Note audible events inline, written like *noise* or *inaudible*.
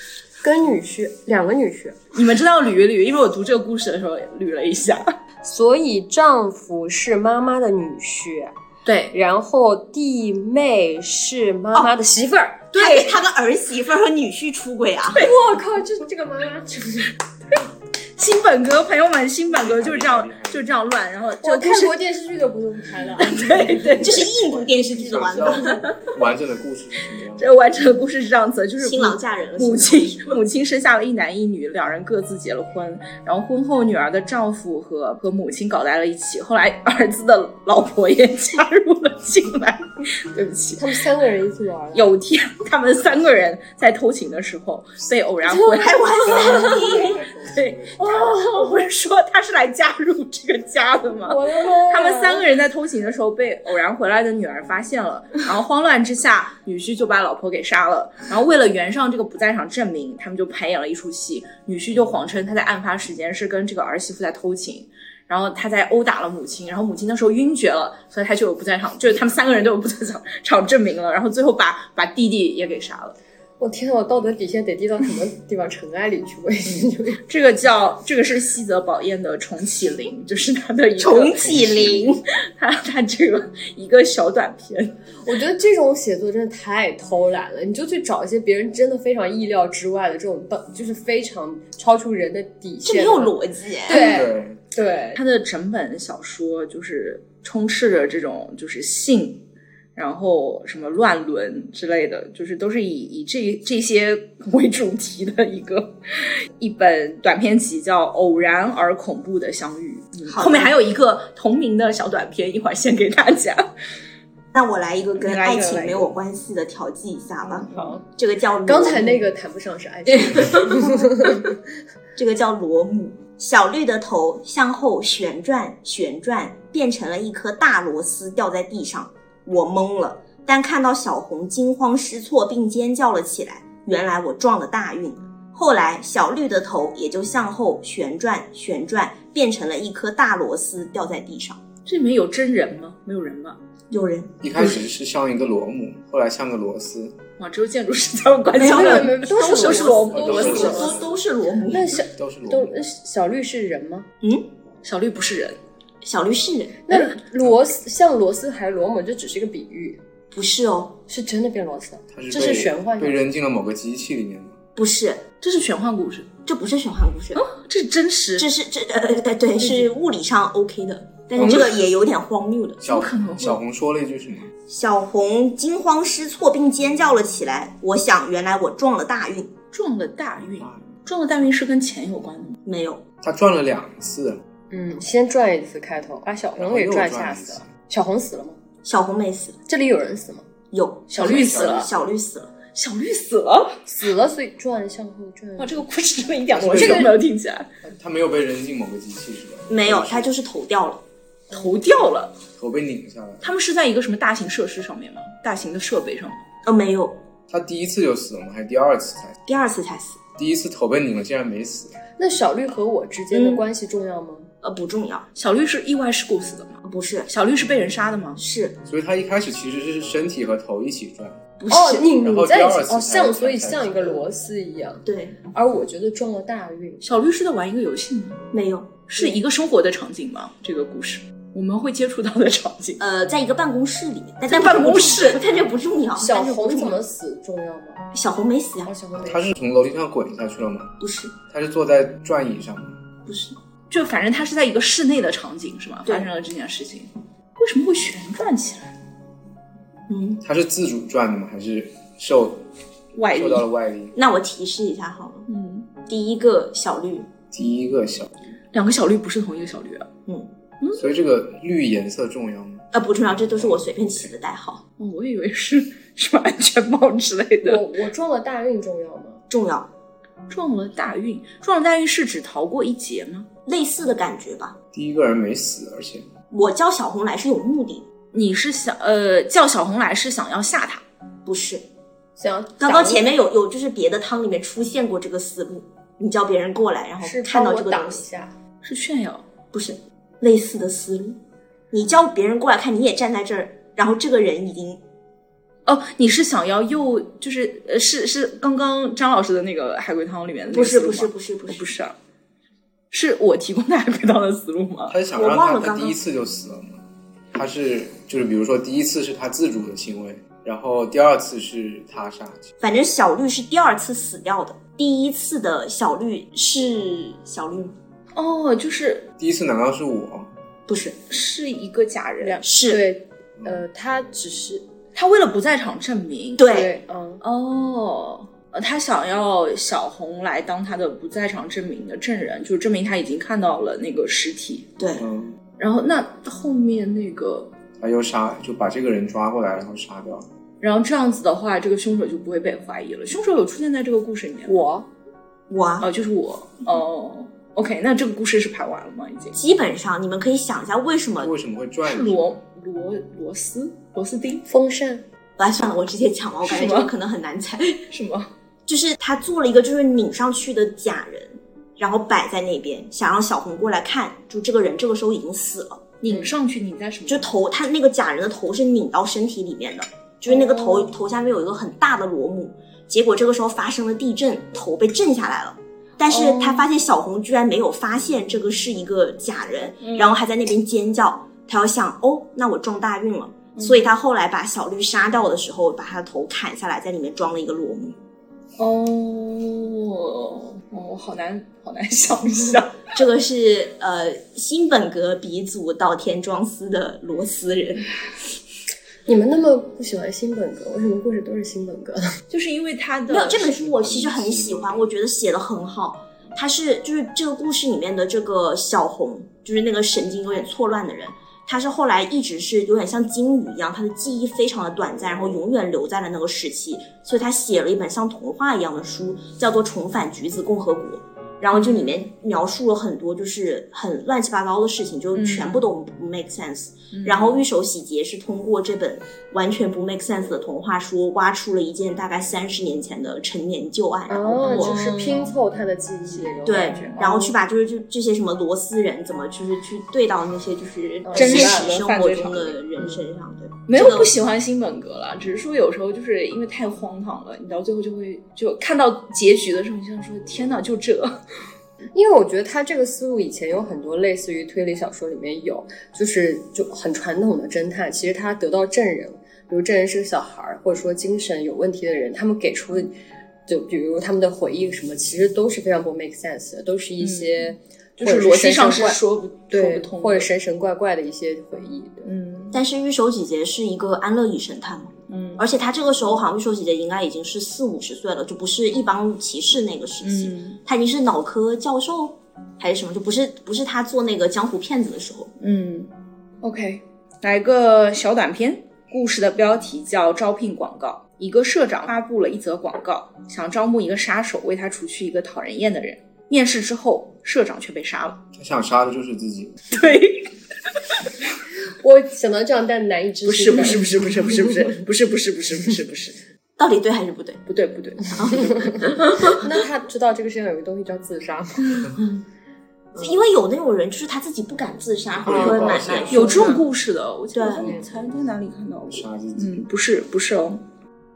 跟女婿两个女婿，你们知道捋一捋，因为我读这个故事的时候捋了一下。所以丈夫是妈妈的女婿，对然后弟妹是妈妈的媳妇儿。对，他跟儿媳妇儿和女婿出轨啊！我靠，这这个妈妈，新本哥，朋友们，新本哥就是这样厉害厉害，就是这样乱，然后这我个故看事过电视剧都不这么拍的。对对，这是印度电视剧的 *laughs* 玩法，完整的故事是什么样这的？个完整的故事是这样子的，就是新郎嫁人了，母亲母亲生下了一男一女，两人各自结了婚。然后婚后，女儿的丈夫和和母亲搞在了一起。后来，儿子的老婆也 *laughs* 加入了进来。对不起， *laughs* 他们三个人一起玩的，有天他们三个人在偷情的时候被偶然回来。还玩三 D，对，我不是说他是来加入这个家的吗？我的妈！他们三个人在偷情的时候被偶然回来的女儿发现了，然后慌乱之下，女婿就把老婆给杀了。然后为了圆上这个不在场证明，他们就排演了一出戏。女婿就谎称他在案发时间是跟这个儿媳妇在偷情，然后他在殴打了母亲，然后母亲那时候晕厥了，所以他就有不在场，就是他们三个人都有不在场场证明了。然后最后把把弟弟也给杀了。我天呐，我道德底线得低到什么地方尘埃里去？我已经就这个叫这个是西泽宝彦的重启灵，就是他的一个重启灵，他他这个一个小短片。 *laughs* 我觉得这种写作真的太偷懒了，你就去找一些别人真的非常意料之外的这种，到就是非常超出人的底这没线。有逻辑。对对，对，它的整本小说就是充斥着这种就是性，然后什么乱伦之类的，就是都是以以这这些为主题的一个一本短篇集，叫《偶然而恐怖的相遇》。嗯好的后面还有一个同名的小短片，一会儿献给大家。那我来一个跟你来一爱个嗯情来一没个有关系的调剂一下吧。好，这个叫刚才那个，个谈不上是爱 *laughs* 情，这个叫罗姆。小绿的头向后旋转，旋转变成了一颗大螺丝掉在地上。我懵了，但看到小红惊慌失措并尖叫了起来。原来我撞了大运。后来，小绿的头也就向后旋转，旋转变成了一颗大螺丝掉在地上。这里面有真人吗？没有人吧？有人一开始是像一个螺母，后来像个螺丝，哇，只有建筑师才有关没系有了没有都都是螺是丝罗都罗是斯螺丝都都是螺母。那小都是螺都母。小绿是人吗？小绿不是人，小绿是人，嗯那螺丝像螺丝还是螺母，这只是一个比喻，不是哦，是真的变螺丝了。它是这被是玄幻被扔进了某个机器里面吗？不是，这是玄幻故事，这不是玄幻故事。这是真实，这是这呃对对是物理上 OK 的，但是这个也有点荒谬的。小可能会小红说了一句什么？小红惊慌失措并尖叫了起来。我想，原来我撞了大运，撞了大运，撞了大运是跟钱有关的吗？没有他转了两次，嗯，先转一次开头，把小然红后给又转转吓一死次了。。小红死了吗？小红没死，这里有人死吗？有小绿死了，小绿死了。小绿死了，死了，所以转向后转。哇，这个故事真的一点这个逻辑都没有听起来，他没有被扔进某个机器是吧？没有，他就是头掉了。头掉了。头被拧下来了。他们是在一个什么大型设施上面吗？大型的设备上吗？呃，没有，他第一次就死了吗？还是第二次才死？第二次才死。第一次头被拧了，竟然没死。那小绿和我之间的嗯关系重要吗？呃，不重要，呃小绿是意外事故死的吗？不是，小绿是被人杀的吗？是所以他一开始其实是身体和头一起转，不是？哦，你然你后在一第二起次哦，像才所以才像一个螺丝一样。对，而我觉得中了大运，小绿是在玩一个游戏吗？没有。是一个生活的场景吗？这个故事我们会接触到的场景。呃，在一个办公室里面，但在但办公室不重要 *laughs* 但这不 *laughs* 重要。小但这不红重怎么要死重要吗？小红没死啊哦，？小红没他是从楼梯上滚下去了吗？不是，他是坐在转椅上吗？不是，就反正它是在一个室内的场景是吗？对发生了这件事情，为什么会旋转起来？嗯，他是自主转的吗？还是受外力受到了外力？那我提示一下好了。嗯，第一个小绿，第一个小，两个小绿不是同一个小绿啊。嗯，所以这个绿颜色重要吗？呃，不重要，这都是我随便起的代号，哦，我以为是什么安全帽之类我的。我中了大运重要吗？嗯重要，撞了大运，撞了大运是指逃过一劫吗？类似的感觉吧。第一个人没死，而且我叫小红来是有目的，你是想呃叫小红来是想要吓他？不是？想刚刚挡前面有有就是别的汤里面出现过这个思路，你叫别人过来，然后是看帮到我这个挡东一西，下，是炫耀？不是类似的思路。你叫别人过来看，你也站在这儿，然后这个人已经哦，你是想要诱，就是呃是是刚刚张老师的那个海龟汤里面的那不个是思路不吗是不是不哦是不是啊，是我提供的海龟汤的思路吗？他是想我让忘他了刚他刚第一次就死了吗？他是就是比如说第一次是他自主的行为，然后第二次是他杀，反正小绿是第二次死掉的，第一次的小绿是小绿吗哦，就是第一次难道是我？不是是一个假人两，是对，呃，他只是他为了不在场证明，对对，嗯，哦，呃他想要小红来当他的不在场证明的证人，就证明他已经看到了那个尸体。对嗯，然后那后面那个，他又杀，就把这个人抓过来，然后杀掉。然后这样子的话，这个凶手就不会被怀疑了。凶手有出现在这个故事里面吗？我我啊哦，就是我。哦，OK，那这个故事是排完了吗？已经基本上你们可以想一下为什么为什么会转是？螺螺螺丝螺丝钉风扇啊，算了，我直接讲吧，我感觉是这吗个可能很难猜。是吗？就是他做了一个就是拧上去的假人，然后摆在那边，想让小红过来看，就这个人这个时候已经死了，拧上去拧在什么？就头他那个假人的头是拧到身体里面的，就是那个头、哦头下面有一个很大的螺母，结果这个时候发生了地震，头被震下来了。但是哦他发现小红居然没有发现这个是一个假人，嗯然后还在那边尖叫。他要想，哦，那我撞大运了。嗯所以他后来把小绿杀掉的时候，把他的头砍下来，在里面装了一个螺母。哦，哦，好难，好难想象。这个是呃新本格鼻祖岛田庄司的螺丝人，你们那么不喜欢新本格，为什么故事都是新本格的？就是因为它的没有这本书，我其实很喜欢，我觉得写的很好。他是就是这个故事里面的这个小红，就是那个神经有点错乱的人，他是后来一直是有点像鲸鱼一样，他的记忆非常的短暂，然后永远留在了那个时期，所以他写了一本像童话一样的书，叫做《重返橘子共和国》。然后就里面描述了很多就是很乱七八糟的事情，就全部都不 make sense。然后玉手洗洁是通过这本完全不 make sense 的童话书，挖出了一件大概三十年前的陈年旧案，然后哦，通过就是拼凑他的记忆那种对感觉。，哦然后去把就是这这些什么螺丝人怎么就是去对到那些就是嗯真真实实的生犯活罪中场的人身上，对吧？没这个有不喜欢新本格了，只是说有时候就是因为太荒唐了，你到最后就会就看到结局的时候，你想说天哪，就这，因为我觉得他这个思路以前有很多类似于推理小说里面有，就是就很传统的侦探，其实他得到证人，比如证人是个小孩儿，或者说精神有问题的人，他们给出的，就比如他们的回忆什么，其实都是非常不 make sense 的，都是一些、嗯就或者是逻辑上神是神怪说不说不对通的，或者神神怪怪的一些回忆。 *laughs* 对嗯但是玉手姐姐是一个安乐椅神探嘛，嗯而且她这个时候好像玉手姐姐应该已经是四五十岁了，就不是一帮骑士那个时期，嗯她已经是脑科教授还是什么，就不是不是她做那个江湖骗子的时候。嗯， OK，来个小短片，故事的标题叫《招聘广告》。一个社长发布了一则广告，想招募一个杀手为他除去一个讨人厌的人。面试之后，社长却被杀了。他想杀的就是自己。对，我想到这样，但难以置不是信。不是不是不是不是不是不是不是不是不是不是，到底对还是不对？ *laughs* 不对不对，那他知道这个世界上有个东西叫自杀吗？因为有那种人，就是他自己不敢自杀，啊或者嗯会买保险买有这种故事的，我记得对好像才在哪里看到过。杀自己嗯，不是不是哦，